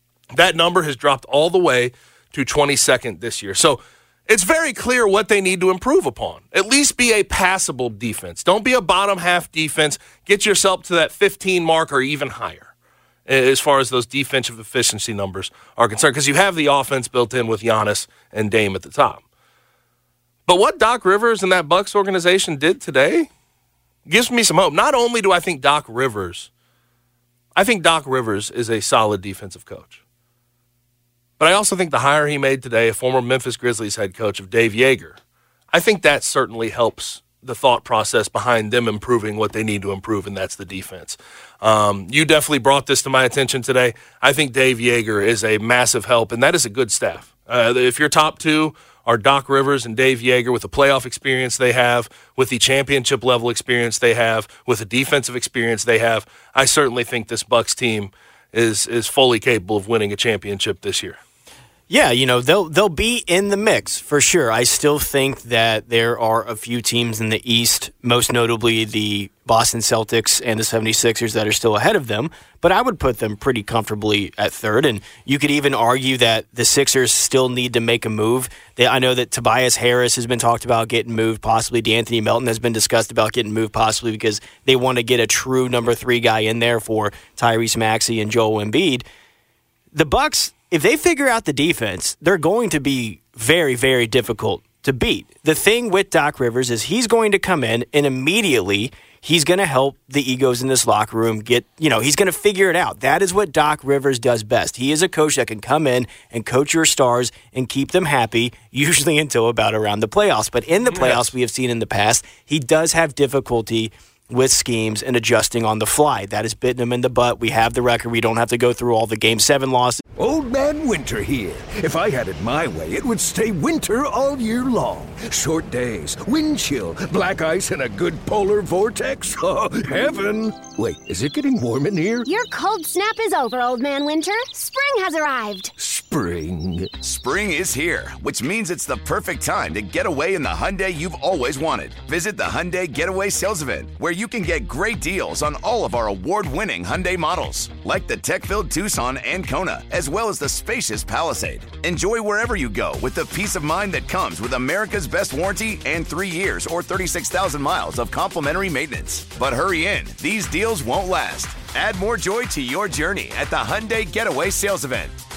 That number has dropped all the way to 22nd this year. So it's very clear what they need to improve upon. At least be a passable defense. Don't be a bottom half defense. Get yourself to that 15 mark or even higher as far as those defensive efficiency numbers are concerned, because you have the offense built in with Giannis and Dame at the top. But what Doc Rivers and that Bucks organization did today gives me some hope. Not only do I think Doc Rivers, I think Doc Rivers is a solid defensive coach. But I also think the hire he made today, a former Memphis Grizzlies head coach of Dave Joerger, I think that certainly helps the thought process behind them improving what they need to improve, and that's the defense. Um, you definitely brought this to my attention today. I think Dave Joerger is a massive help, and that is a good staff. Uh, if your top two are Doc Rivers and Dave Joerger with the playoff experience they have, with the championship level experience they have, with the defensive experience they have, I certainly think this Bucks team is is fully capable of winning a championship this year. Yeah, you know, they'll they'll be in the mix for sure. I still think that there are a few teams in the East, most notably the Boston Celtics and the 76ers that are still ahead of them, but I would put them pretty comfortably at third and you could even argue that the Sixers still need to make a move. They, I know that Tobias Harris has been talked about getting moved, possibly De'Anthony Melton has been discussed about getting moved possibly because they want to get a true number 3 guy in there for Tyrese Maxey and Joel Embiid. The Bucks if they figure out the defense, they're going to be very, very difficult to beat. The thing with Doc Rivers is he's going to come in and immediately he's going to help the egos in this locker room get, you know, he's going to figure it out. That is what Doc Rivers does best. He is a coach that can come in and coach your stars and keep them happy, usually until about around the playoffs. But in the playoffs, we have seen in the past, he does have difficulty with schemes and adjusting on the fly. That has bitten him in the butt. We have the record. We don't have to go through all the game seven losses. Old Man Winter here. If I had it my way, it would stay winter all year long. Short days, wind chill, black ice, and a good polar vortex. Oh, heaven! Wait, is it getting warm in here? Your cold snap is over, Old Man Winter. Spring has arrived. Spring. Spring is here, which means it's the perfect time to get away in the Hyundai you've always wanted. Visit the Hyundai Getaway Sales Event, where you can get great deals on all of our award-winning Hyundai models, like the tech-filled Tucson and Kona, as well as the spacious Palisade. Enjoy wherever you go with the peace of mind that comes with America's best warranty and three years or 36,000 miles of complimentary maintenance. But hurry in, these deals won't last. Add more joy to your journey at the Hyundai Getaway Sales Event.